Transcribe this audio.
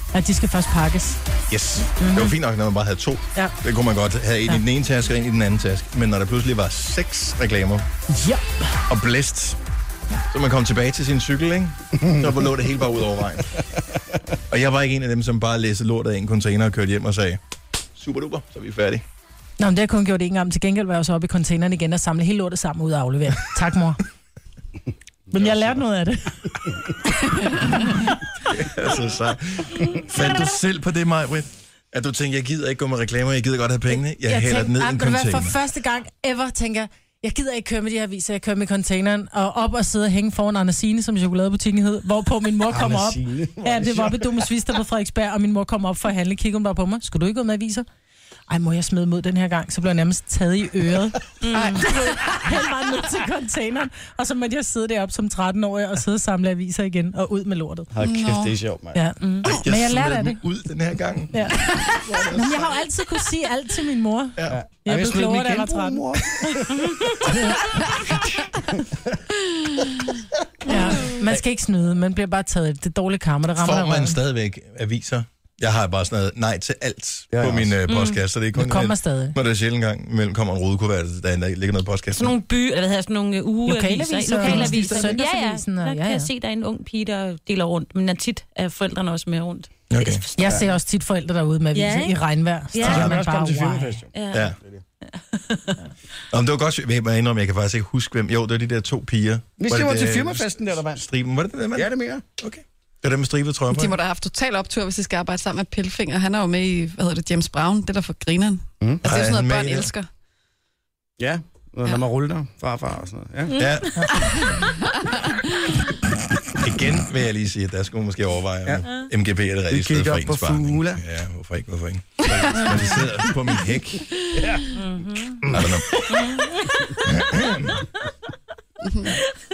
Ja, de skal først pakkes. Mhm. Yes. Mm-hmm. Det var fint nok, når man bare havde to. Ja. Det kunne man godt have en i den ene taske og en i den anden taske. Men når der pludselig var seks reklamer Ja. og blæst, så man kom tilbage til sin cykel, ikke? så lå det hele bare ud over vejen. Og jeg var ikke en af dem, som bare læste lortet af en container og kørte hjem og sagde, super duper, så er vi færdige. Nå, men det har jeg kun gjort én gang. Til gengæld var jeg så oppe i containeren igen og samle hele lortet sammen ud og aflevere. Tak, mor. Men jeg lærte noget af det. Altså, så fandt du selv på det, Majbrit? At du tænkte, jeg gider ikke gå med reklamer, jeg gider godt have pengene, jeg, jeg hælder den ned i "Ej, en ved du hvad, container. for første gang ever tænker jeg, jeg gider ikke køre med de her aviser, jeg kører med containeren, og op og sidde og hænge foran Andersine, som chokoladebutikken hed, hvorpå min mor kommer op. Andersine, hvor er Ja, det det var sjovt. ved Domus Vista på Frederiksberg, og min mor kommer op for at handle, kigger hun bare på mig, skulle du ikke gå med aviser? ej, må jeg smide mod den her gang? Så blev jeg nærmest taget i øret. Nej, mm. helt meget ned til containeren. Og så måtte jeg sidde deroppe som 13-årig og sidde og samle aviser igen og ud med lortet. Hold kæft, det er sjovt, mand. Ja, mm. Ej, Men jeg smed lærte af dem det. ud den her gang. Ja. Men jeg har jo altid kunne sige alt til min mor. Ja. Jeg, Ej, smed blev dem klogere, da jeg igen. var 13. Mor. Ja. Man skal ikke snyde, man bliver bare taget. i Det Det er dårlige karma, der rammer dig Får i røven. man stadigvæk aviser? Jeg har bare sådan noget nej til alt Ja, ja, på jeg min uh, postkasse, så det er kun Mm. Det kommer et- stadig. Når der er sjældent gang imellem kommer en rodekuvert, der, der ligger noget i postkassen. Sådan nogle by, eller hvad hedder sådan nogle øh, ugeaviser. Lokalaviser. Lokalaviser. Søndagsavisen, Ja, og ja. Der ja, kan ja. jeg se, der er en ung pige, der deler rundt. Men tit er forældrene også med rundt. Okay. Jeg ser også tit forældre derude med aviser Ja, ja, ikke? i regnvejr. Så ja, Ja. Så Ja, man man bare, også komme til wow. filmfest, jo. Ja. ja. Om det var godt, jeg må indrømme, jeg kan faktisk ikke huske, hvem. Jo, det var de der to piger. Vi det stemmer til det- firmafesten der, der vandt. Striben, var det det, der mand? Ja, det mener Okay. Det var dem med stribet trøjer på. De må da have haft total optur, hvis de skal arbejde sammen med Pelfinger. Han er jo med i, hvad hedder det, James Brown. Det er der for grineren. Mm. Altså, det Ej, er sådan han noget, med børn i det? elsker. Ja, lad mig rulle dig, farfar og sådan noget. Ja. Ja. Igen vil jeg lige sige, at der skulle man måske overveje, om MGP er det rigtige sted kigger for op på ens barn. Fula. ikke? Ja, hvorfor ikke, hvorfor ikke? Når de sidder på min hæk. Ja. Mm-hmm. I don't know.